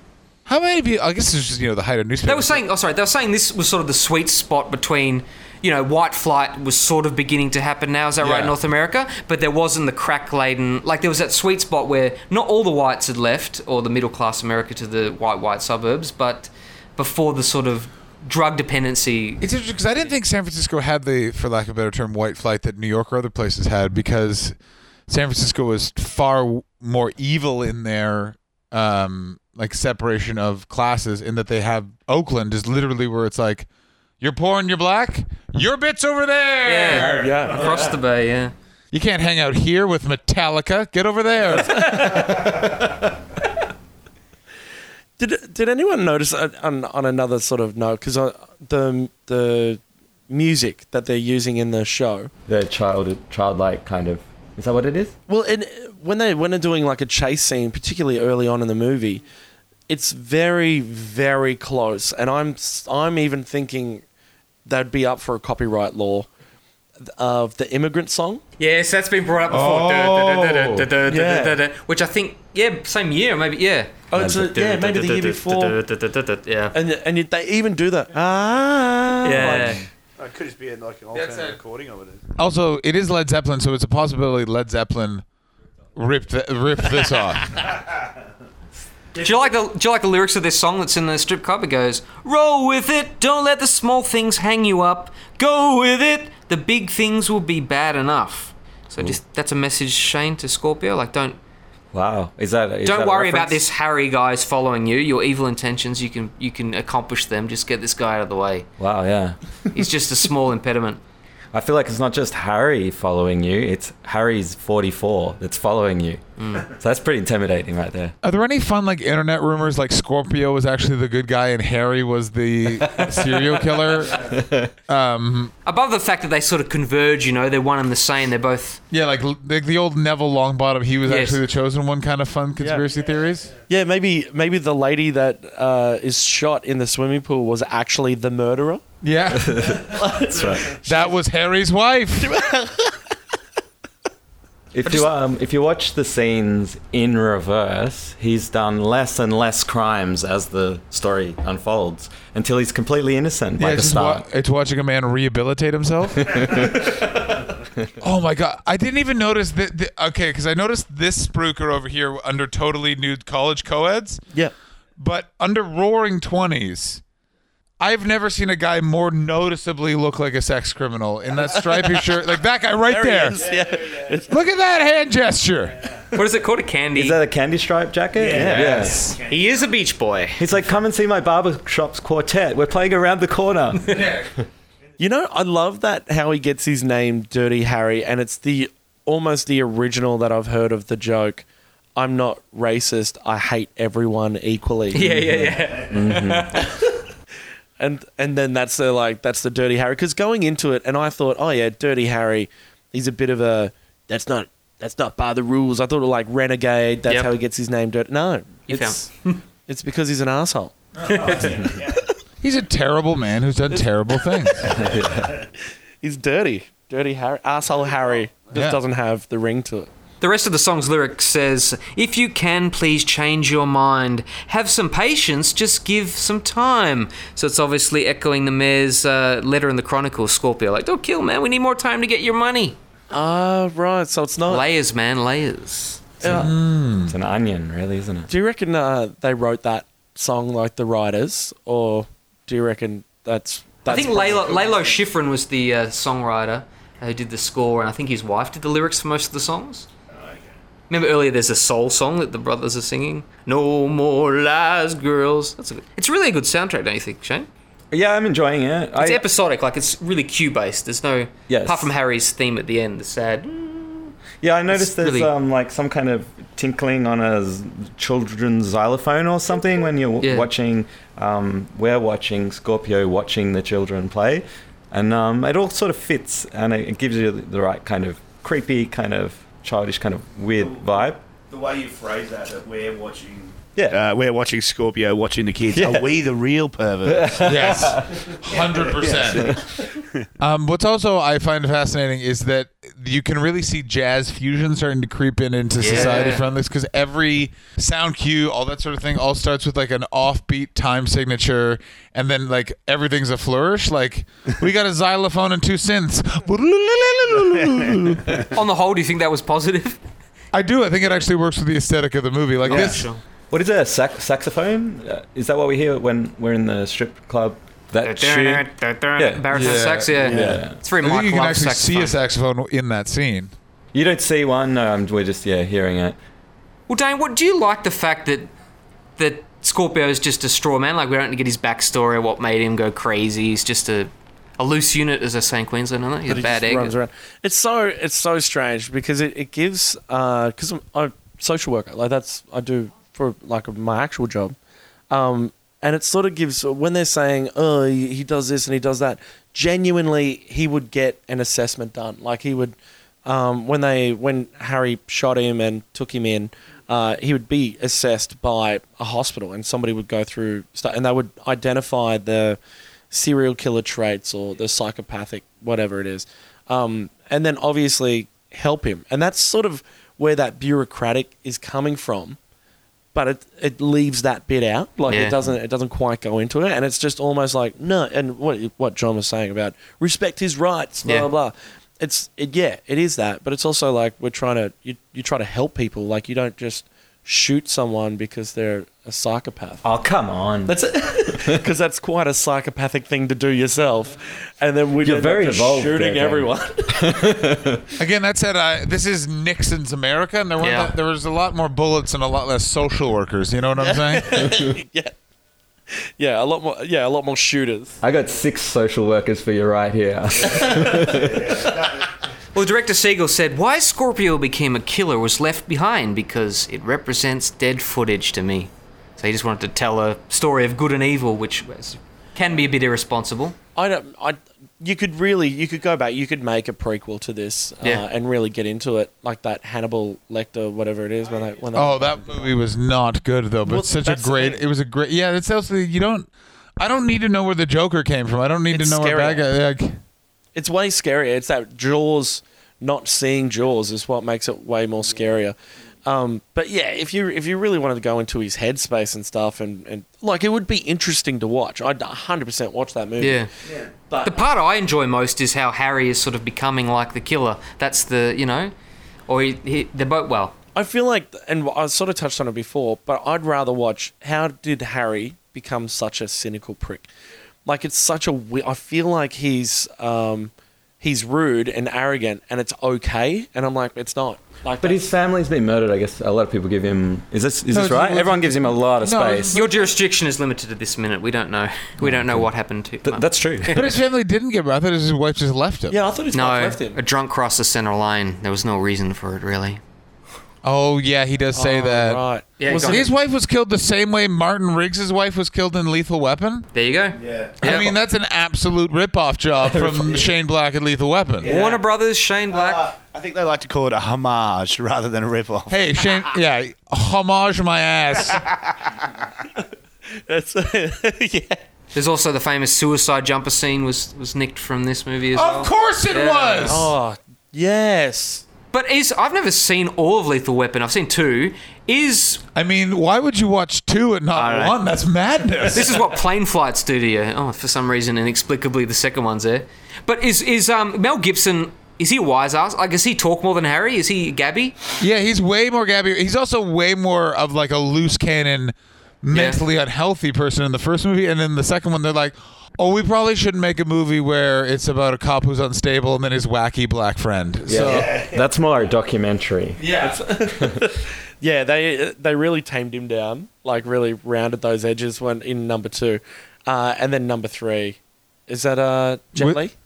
How many people? I guess it's just you know the height of newspaper. They were saying, oh, sorry, they were saying this was sort of the sweet spot between, you know, white flight was sort of beginning to happen now. Is that right, Yeah. in North America? But there wasn't the crack laden, like there was that sweet spot where not all the whites had left, or the middle class America to the white, white suburbs, but before the sort of drug dependency. It's interesting because I didn't think San Francisco had the, for lack of a better term, white flight that New York or other places had because San Francisco was far more evil in their um, like separation of classes in that they have Oakland is literally where it's like you're poor and you're black, your bit's over there. Yeah, Yeah. across the bay, yeah. You can't hang out here with Metallica. Get over there. Did Did anyone notice uh, on, on another sort of note? Because the the music that they're using in the show. The child, childlike kind of. Is that what it is? Well, and when they when they're doing like a chase scene, particularly early on in the movie, it's very very close, and I'm I'm even thinking that'd be up for a copyright law of the immigrant song. Yes, that's been brought up before. Oh. Yeah. Which I think, yeah, same year, maybe, yeah. Oh, it's yeah, maybe the year before. Yeah. And and they even do that. Ah, Yeah. like- It could just be like an That's alternate a- recording of it. also, it is Led Zeppelin, so it's a possibility Led Zeppelin ripped th- ripped this off. Do you like the Do you like the lyrics of this song that's in the strip club? It goes, "Roll with it, don't let the small things hang you up. Go with it, the big things will be bad enough." So just that's a message, Shane, to Scorpio. Like, don't Wow. Is that? Is don't that worry about this Harry guy's following you. Your evil intentions, you can you can accomplish them. Just get this guy out of the way. Wow. Yeah. He's just a small impediment. I feel like it's not just Harry following you; it's Harry's 44 that's following you. Mm. So that's pretty intimidating, right there. Are there any fun like internet rumors like Scorpio was actually the good guy and Harry was the serial killer? Um, Above the fact that they sort of converge, you know, they're one and the same. They're both yeah, like like the old Neville Longbottom, he was Yes. actually the chosen one. Kind of fun conspiracy theories. yeah, maybe maybe the lady that uh, is shot in the swimming pool was actually the murderer. Yeah, That's right. that was Harry's wife. If you um, if you watch the scenes in reverse, he's done less and less crimes as the story unfolds until he's completely innocent, Yeah, like a it's, just star. wa- it's watching a man rehabilitate himself. oh my god! I didn't even notice that. The, okay, because I noticed this spruiker over here under totally nude college co-eds, Yeah. but under Roaring Twenties, I've never seen a guy more noticeably look like a sex criminal in that stripy shirt, like that guy right there. he is, yeah. Look at that hand gesture. what is it called? A candy. Is that a candy stripe jacket? Yes. he is a beach boy. He's like, come and see my barbershop's quartet. We're playing around the corner. You know, I love that how he gets his name Dirty Harry, and it's the almost the original that I've heard of the joke. I'm not racist. I hate everyone equally. Yeah, yeah, yeah. Mm-hmm. and and then that's the like that's the Dirty Harry. Because going into it, and I thought, oh yeah, Dirty Harry, he's a bit of a that's not that's not by the rules. I thought of like renegade. That's Yep. how he gets his name. Dirty. No, You it's it's because he's an asshole. He's a terrible man who's done terrible things. He's dirty. Dirty Harry, asshole Harry. Just Yeah. doesn't have the ring to it. The rest of the song's lyric says, If you can, please change your mind. Have some patience, just give some time. So it's obviously echoing the mayor's uh, letter in the Chronicle, Scorpio. Like, don't kill, man. We need more time to get your money. Ah, right. So it's not. Layers, man, layers. Yeah. it's an onion, really, isn't it? Do you reckon uh, they wrote that song like the writers, or do you reckon that's? I think Lalo, Lalo Schifrin was the uh, songwriter who did the score, and I think his wife did the lyrics for most of the songs. Remember earlier, there's a soul song that the brothers are singing. No more lies, girls. That's a good, it's really a good soundtrack, don't you think, Shane? Yeah, I'm enjoying it. It's I, episodic, like it's really cue based. There's no Yes. apart from Harry's theme at the end, the sad. yeah, I noticed there's really- um, like some kind of tinkling on a children's xylophone or something when you're Yeah. watching. Um, we're watching Scorpio watching the children play, and um, it all sort of fits, and it, it gives you the right kind of creepy, kind of childish, kind of weird vibe. The way you phrase that, that we're watching Yeah. Uh, we're watching Scorpio, watching the kids. Yeah. Are we the real perverts? Yes, hundred percent. Um, what's also I find fascinating is that you can really see jazz fusion starting to creep in into society Yeah. from this because every sound cue, all that sort of thing, all starts with like an offbeat time signature, and then like everything's a flourish. Like we got a xylophone and two synths. On the whole, do you think that was positive? I do. I think it actually works with the aesthetic of the movie. Like this. Sure. What is it? A sax- saxophone? Uh, is that what we hear when we're in the strip club? That tune? Baritone Yeah. sax, yeah. Yeah. It's very I think Mike you can Love actually see a saxophone. saxophone in that scene. You don't see one. No, um, we're just yeah hearing it. Well, Dane, what do you like the fact that that Scorpio is just a straw man? Like we don't get his backstory, or what made him go crazy. He's just a a loose unit, as they say in Queensland, isn't it? He's But a he bad just egg. runs around. It's so it's so strange because it, it gives because I'm a social worker like that's I do for like my actual job, um, and it sort of gives when they're saying oh he, does this and he does that. Genuinely, he would get an assessment done. Like he would um, when they when Harry shot him and took him in. Uh, he would be assessed by a hospital, and somebody would go through and they would identify the serial killer traits or the psychopathic whatever it is um, and then obviously help him and that's sort of where that bureaucratic is coming from but it, it leaves that bit out. Like Yeah. it doesn't it doesn't quite go into it. And it's just almost like no and what what John was saying about respect his rights blah Yeah. blah blah. It's it, yeah it is that. But it's also like we're trying to you, you try to help people. Like you don't just shoot someone because they're a psychopath Oh come on! that's. Because that's quite a psychopathic thing to do yourself. And then we You're very up just shooting there, everyone. Again, that said, uh, this is Nixon's America, and there, weren't Yeah. there was a lot more bullets and a lot less social workers. You know what I'm saying? yeah. Yeah, a lot more yeah, a lot more shooters. I got six social workers for you right here. Well, director Siegel said, Why Scorpio became a killer was left behind because it represents dead footage to me. So he just wanted to tell a story of good and evil, which was, can be a bit irresponsible. I don't I you could really you could go back, you could make a prequel to this uh, Yeah. and really get into it like that Hannibal Lecter whatever it is when they when they oh, that movie was not good though, but Well, such a great. It was a great. Yeah, it's also you don't. I don't need to know where the Joker came from. I don't need It's to know where scary. bad guy. Like, it's way scarier. It's that Jaws, not seeing Jaws is what makes it way more scarier. Um, but yeah, if you if you really wanted to go into his headspace and stuff, and, and like it would be interesting to watch. I'd 100 percent watch that movie. Yeah. but The part I enjoy most is how Harry is sort of becoming like the killer. That's the, you know, or he, he, they're both, well, I feel like, and I sort of touched on it before, but I'd rather watch how did Harry become such a cynical prick? Like it's such a. we- I feel like he's um, he's rude and arrogant, and it's okay, and I'm like, it's not. Like, but his family's been murdered. I guess a lot of people give him. Is this is No, this right? Everyone gives him a lot of No, space. your jurisdiction is limited to this minute. We don't know. We don't know what happened to Th- that's true. but his family didn't get. I thought his wife just left him. yeah, I thought his No, wife left him. a drunk crossed the center line. There was no reason for it, really. Oh yeah, he does say Oh, that. Right. Yeah, Was go it- His wife was killed the same way Martin Riggs' wife was killed in Lethal Weapon. There you go. Yeah. I mean, that's an absolute rip-off job from Shane Black and Lethal Weapon. Warner Brothers, Shane Black. Uh, I think they like to call it a homage rather than a rip-off. Hey, Shane, yeah, homage my ass. That's, yeah. There's also the famous suicide jumper scene was was nicked from this movie as well. Of course it Yeah. was. Oh, yes. But is I've never seen all of Lethal Weapon. I've seen two. Is I mean, why would you watch two and not one? That's madness. this is what plane flights do to you? Oh, for some reason, inexplicably, the second one's there. But is is um Mel Gibson? Is he a wise ass? Like, does he talk more than Harry? Is he Gabby? yeah, he's way more Gabby. He's also way more of like a loose cannon, mentally unhealthy person in the first movie, and then the second one, they're like. Oh, we probably shouldn't make a movie where it's about a cop who's unstable and then his wacky black friend. So Yeah, that's more a documentary. Yeah. yeah, they they really tamed him down, like really rounded those edges when in number two, uh, and then number three, is that uh Jet Li?